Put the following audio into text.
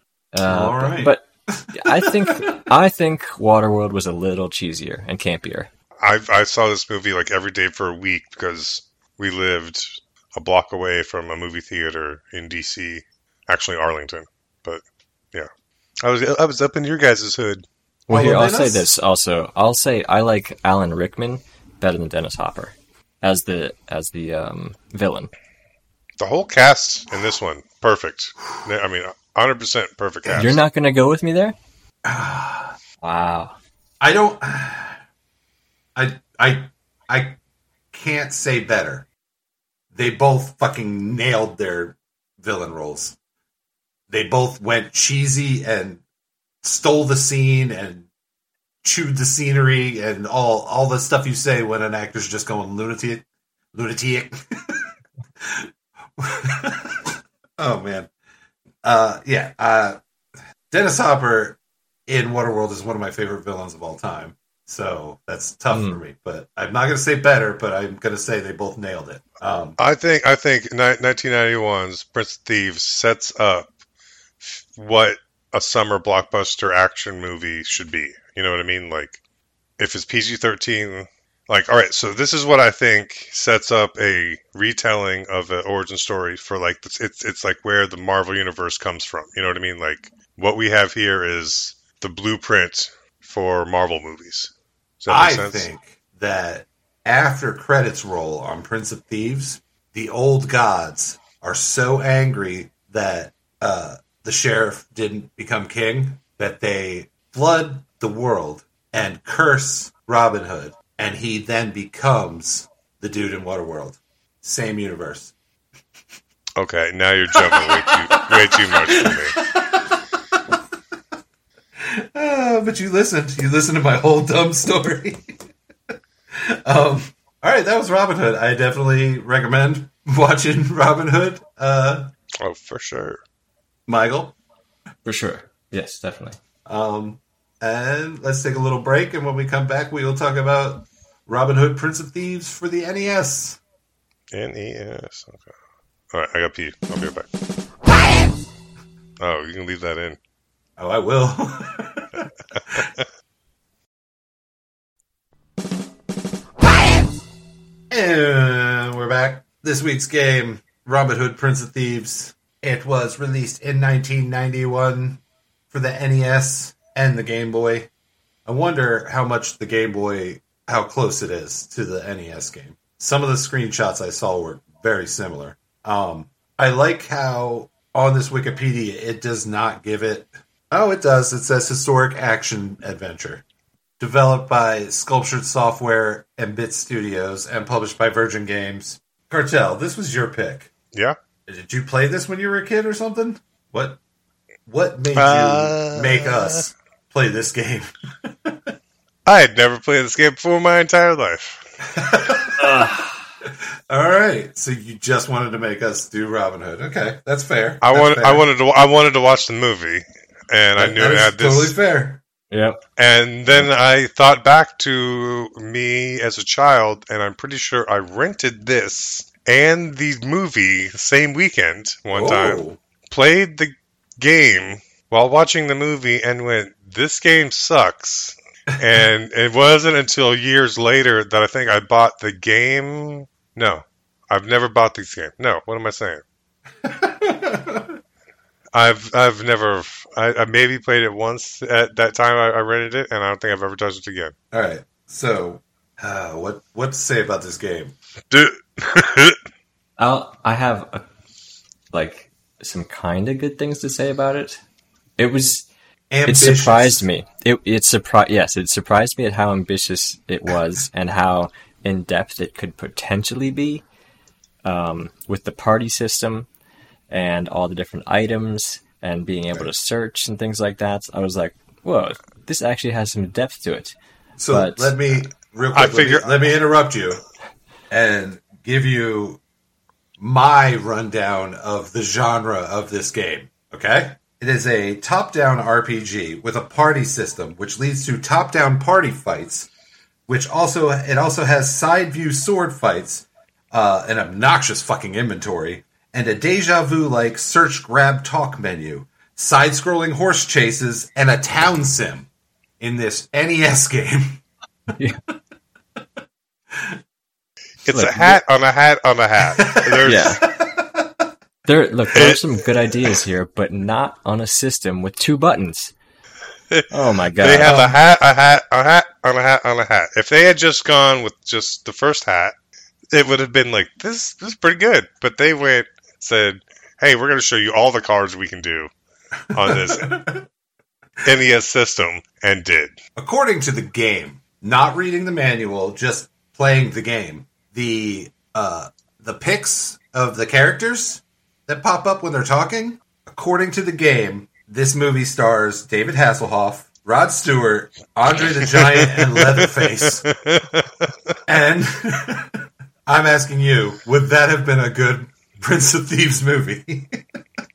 Uh, All but- right. But, I think I think Waterworld was a little cheesier and campier. I I saw this movie like every day for a week because we lived a block away from a movie theater in D.C. Actually, Arlington, but yeah, I was I was up in your guys' hood. Well, All here of I'll Venice? say this also. I'll say I like Alan Rickman better than Dennis Hopper as the as the um, villain. The whole cast in this one perfect. I mean, hundred percent perfect cast. You're not going to go with me there? wow. I don't. I I I can't say better. They both fucking nailed their villain roles. They both went cheesy and stole the scene and chewed the scenery and all all the stuff you say when an actor's just going lunatic, lunatic. oh man, uh, yeah. Uh, Dennis Hopper in Waterworld is one of my favorite villains of all time. So that's tough Hmm. for me, but I'm not going to say better, but I'm going to say they both nailed it. Um, I think I think ni- 1991's Prince of Thieves sets up what a summer blockbuster action movie should be. You know what I mean? Like if it's PG-13, like all right, so this is what I think sets up a retelling of an origin story for like it's it's, it's like where the Marvel universe comes from. You know what I mean? Like what we have here is the blueprint for Marvel movies. Does that I make sense? think that after credits roll on Prince of Thieves, the old gods are so angry that uh, the sheriff didn't become king that they flood the world and curse Robin Hood, and he then becomes the dude in Waterworld. Same universe. Okay, now you're jumping way too way too much for me. Uh, but you listened. You listened to my whole dumb story. um, all right, that was Robin Hood. I definitely recommend watching Robin Hood. Uh, Oh, for sure. Michael. For sure. Yes, definitely. Um, and let's take a little break, and when we come back, we will talk about Robin Hood, Prince of Thieves for the E NES. NES. E Okay. All right, I got pee. I'll be right back. Oh, you can leave that in. Oh, I will. and we're back. This week's game, Robin Hood, Prince of Thieves. It was released in 1991 for the NES and the Game Boy. I wonder how much the Game Boy, how close it is to the NES game. Some of the screenshots I saw were very similar. Um, I like how on this Wikipedia it does not give it. Oh, it does. It says historic action adventure, developed by Sculptured Software and Bit Studios, and published by Virgin Games. Cartel, this was your pick. Yeah. Did you play this when you were a kid or something? What? What made Uh, you make us play this game? I had never played this game before in my entire life. All right, so you just wanted to make us do Robin Hood. Okay, that's fair. I That's wanted, fair. I wanted to, I wanted to watch the movie, and I That- knew that it is had this. Totally fair. Yep. And then I thought back to me as a child, and I'm pretty sure I rented this and the movie same weekend one time. Whoa. Played the game while watching the movie and went, This game sucks. and it wasn't until years later that I think I bought the game. No, I've never bought this game. No, what am I saying? I've I've never I, I maybe played it once at that time I, I rented it and I don't think I've ever touched it again. All right, so uh, what what to say about this game? Dude. I'll, I have a, like some kind of good things to say about it. It was Ambitious. It surprised me. It it surprised yes, it surprised me at how ambitious it was and how in depth it could potentially be um, with the party system and all the different items and being able to search and things like that. I was like, whoa, this actually has some depth to it. So but- let me real quick. I let me- figure- let, me, interrupt you and give you my rundown of the genre of this game. Okay, it is a top-down RPG with a party system, which leads to top-down party fights. Which also it also has side view sword fights, uh, an obnoxious fucking inventory, and a deja vu like search grab talk menu, side scrolling horse chases, and a town sim in this NES game. It's a Look, hat on a hat on a hat. There's Yeah. There, look, there are some good ideas here, but not on a system with two buttons. Oh my god! They have a hat, a hat, a hat, on a hat, on a hat. If they had just gone with just the first hat, it would have been like this. This is pretty good. But they went said, "Hey, we're going to show you all the cards we can do on this NES system," and did. According to the game, not reading the manual, just playing the game, the uh, the pics of the characters that pop up when they're talking. According to the game, this movie stars David Hasselhoff, Rod Stewart, Andre the Giant, and Leatherface. And I'm asking you, would that have been a good Prince of Thieves movie?